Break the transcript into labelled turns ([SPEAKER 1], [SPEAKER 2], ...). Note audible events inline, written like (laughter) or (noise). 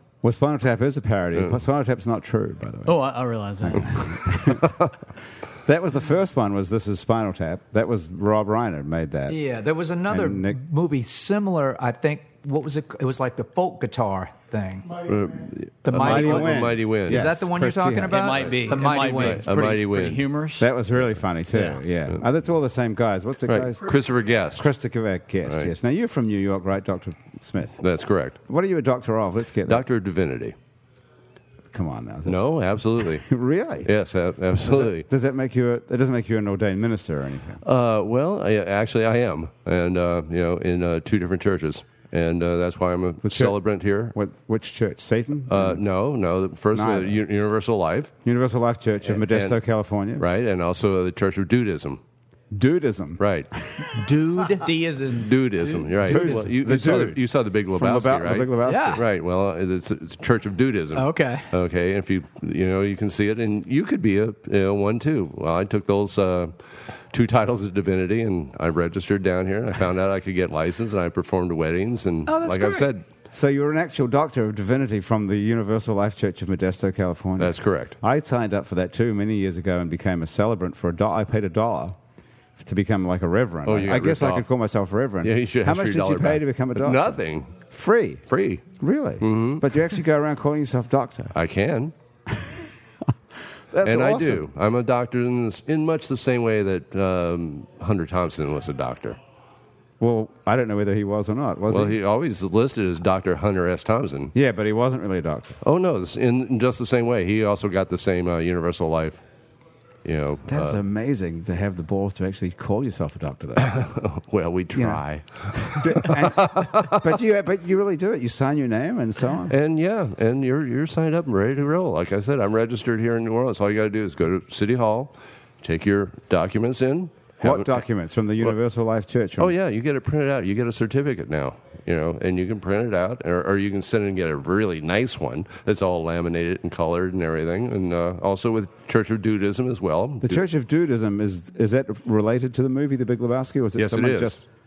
[SPEAKER 1] well, Spinal Tap is a parody. but Spinal Tap's not true, by the way.
[SPEAKER 2] Oh, I, I realize
[SPEAKER 1] (laughs)
[SPEAKER 2] that.
[SPEAKER 1] That was the first one. Was this is Spinal Tap? That was Rob Reiner made that.
[SPEAKER 3] Yeah, there was another
[SPEAKER 1] And Nick-
[SPEAKER 3] movie similar. I think what was it? It was like the folk guitar thing.
[SPEAKER 2] Uh,
[SPEAKER 3] the
[SPEAKER 1] Mighty
[SPEAKER 3] mighty,
[SPEAKER 1] Wind.
[SPEAKER 3] wind.
[SPEAKER 4] A Mighty Wind.
[SPEAKER 3] Is
[SPEAKER 1] Yes,
[SPEAKER 3] that the one
[SPEAKER 1] Chris
[SPEAKER 3] you're talking
[SPEAKER 1] Kehan.
[SPEAKER 3] about?
[SPEAKER 2] It might be.
[SPEAKER 3] the
[SPEAKER 2] It
[SPEAKER 3] mighty
[SPEAKER 2] might be.
[SPEAKER 3] wind.
[SPEAKER 4] A
[SPEAKER 2] Pretty-
[SPEAKER 4] Mighty
[SPEAKER 2] Pretty
[SPEAKER 4] Wind.
[SPEAKER 2] humorous.
[SPEAKER 1] That was really funny too. Yeah.
[SPEAKER 2] Yeah.
[SPEAKER 1] Oh, that's all the same guys. What's the
[SPEAKER 4] Right.
[SPEAKER 1] guys?
[SPEAKER 4] Christopher Guest.
[SPEAKER 1] Christopher Guest.
[SPEAKER 4] Right.
[SPEAKER 1] Yes. Now you're from New York, right, Doctor Smith?
[SPEAKER 4] That's correct.
[SPEAKER 1] What are you a doctor of? Let's get that.
[SPEAKER 4] Doctor of Divinity.
[SPEAKER 1] Come on now. That's-
[SPEAKER 4] No,
[SPEAKER 1] (laughs)
[SPEAKER 4] absolutely.
[SPEAKER 1] Really?
[SPEAKER 4] yes, a-
[SPEAKER 1] (laughs)
[SPEAKER 4] absolutely.
[SPEAKER 1] Does that make you? A, that doesn't make you an ordained minister or anything.
[SPEAKER 4] Uh, well, I, actually, I am, and uh, you know, in uh, two different churches, and uh, that's why I'm a celebrant here.
[SPEAKER 1] What? Which church? Satan?
[SPEAKER 4] Uh, no, no, the first uh,
[SPEAKER 1] Neither.
[SPEAKER 4] U- Universal Life,
[SPEAKER 1] Universal Life Church of Modesto,
[SPEAKER 4] and-
[SPEAKER 1] California.
[SPEAKER 4] right, and also the Church of Dudism,
[SPEAKER 1] Dudism. (laughs)
[SPEAKER 4] right?
[SPEAKER 2] Dude, D is in.
[SPEAKER 4] Dudism, right?
[SPEAKER 1] Dudism.
[SPEAKER 4] Well, you,
[SPEAKER 1] The
[SPEAKER 4] you saw the,
[SPEAKER 1] dude.
[SPEAKER 4] you saw the Big Lebowski,
[SPEAKER 1] From Leba-
[SPEAKER 4] right?
[SPEAKER 1] the Big Lebowski.
[SPEAKER 3] Yeah.
[SPEAKER 4] Right. Well, it's, it's Church of Dudism.
[SPEAKER 3] Okay.
[SPEAKER 4] Okay. If you you know you can see it, and you could be a you know, one too. Well, I took those uh, two (laughs) titles of divinity, and I registered down here, and I found out I could get licensed, and I performed weddings, and
[SPEAKER 3] Oh, that's
[SPEAKER 4] like I've
[SPEAKER 3] great.
[SPEAKER 4] said,
[SPEAKER 1] So you're an actual doctor of divinity from the Universal Life Church of Modesto, California.
[SPEAKER 4] That's correct.
[SPEAKER 1] I signed up for that too many years ago and became a celebrant for a dollar. I paid a dollar to become like a reverend.
[SPEAKER 4] Oh, you got
[SPEAKER 1] I guess
[SPEAKER 4] ripped
[SPEAKER 1] I could
[SPEAKER 4] off.
[SPEAKER 1] call myself reverend.
[SPEAKER 4] yeah, you should.
[SPEAKER 1] How
[SPEAKER 4] have
[SPEAKER 1] much
[SPEAKER 4] your
[SPEAKER 1] did you
[SPEAKER 4] dollar
[SPEAKER 1] pay
[SPEAKER 4] back.
[SPEAKER 1] to
[SPEAKER 4] (laughs)
[SPEAKER 1] become a doctor?
[SPEAKER 4] Nothing.
[SPEAKER 1] Free.
[SPEAKER 4] Free.
[SPEAKER 1] Really? Mm-hmm. But you actually go around calling yourself doctor.
[SPEAKER 4] I can.
[SPEAKER 1] That's
[SPEAKER 4] and
[SPEAKER 1] awesome.
[SPEAKER 4] I do. I'm a doctor in, this, in much the same way that um, Hunter Thompson was a doctor.
[SPEAKER 1] Well, I don't know whether he was or not. Was
[SPEAKER 4] Well,
[SPEAKER 1] he?
[SPEAKER 4] he always is listed as Dr. Hunter S. Thompson.
[SPEAKER 1] Yeah, but he wasn't really a doctor.
[SPEAKER 4] Oh no, it's in in just the same way. He also got the same uh, universal life. You know,
[SPEAKER 1] That's
[SPEAKER 4] uh,
[SPEAKER 1] amazing to have the balls to actually call yourself a doctor, (laughs) though.
[SPEAKER 4] uh, well, we try,
[SPEAKER 1] but, and- but you, but you really do it. You sign your name and so on.
[SPEAKER 4] and yeah, and you're you're signed up and ready to roll. Like I said, I'm registered here in New Orleans. All you got to do is go to City Hall, take your documents in. have
[SPEAKER 1] What
[SPEAKER 4] it-
[SPEAKER 1] documents from the Universal Life Church?
[SPEAKER 4] Oh yeah, you get it printed out. You get a certificate now, you know, and you can print it out, or, or you can send and get a really nice one that's all laminated and colored and everything, and uh, also with Church of Dudism as well.
[SPEAKER 1] The Church of Dudism is is that related to the movie The Big Lebowski? Or is it
[SPEAKER 4] Yes, it
[SPEAKER 1] someone
[SPEAKER 4] is.
[SPEAKER 1] Just,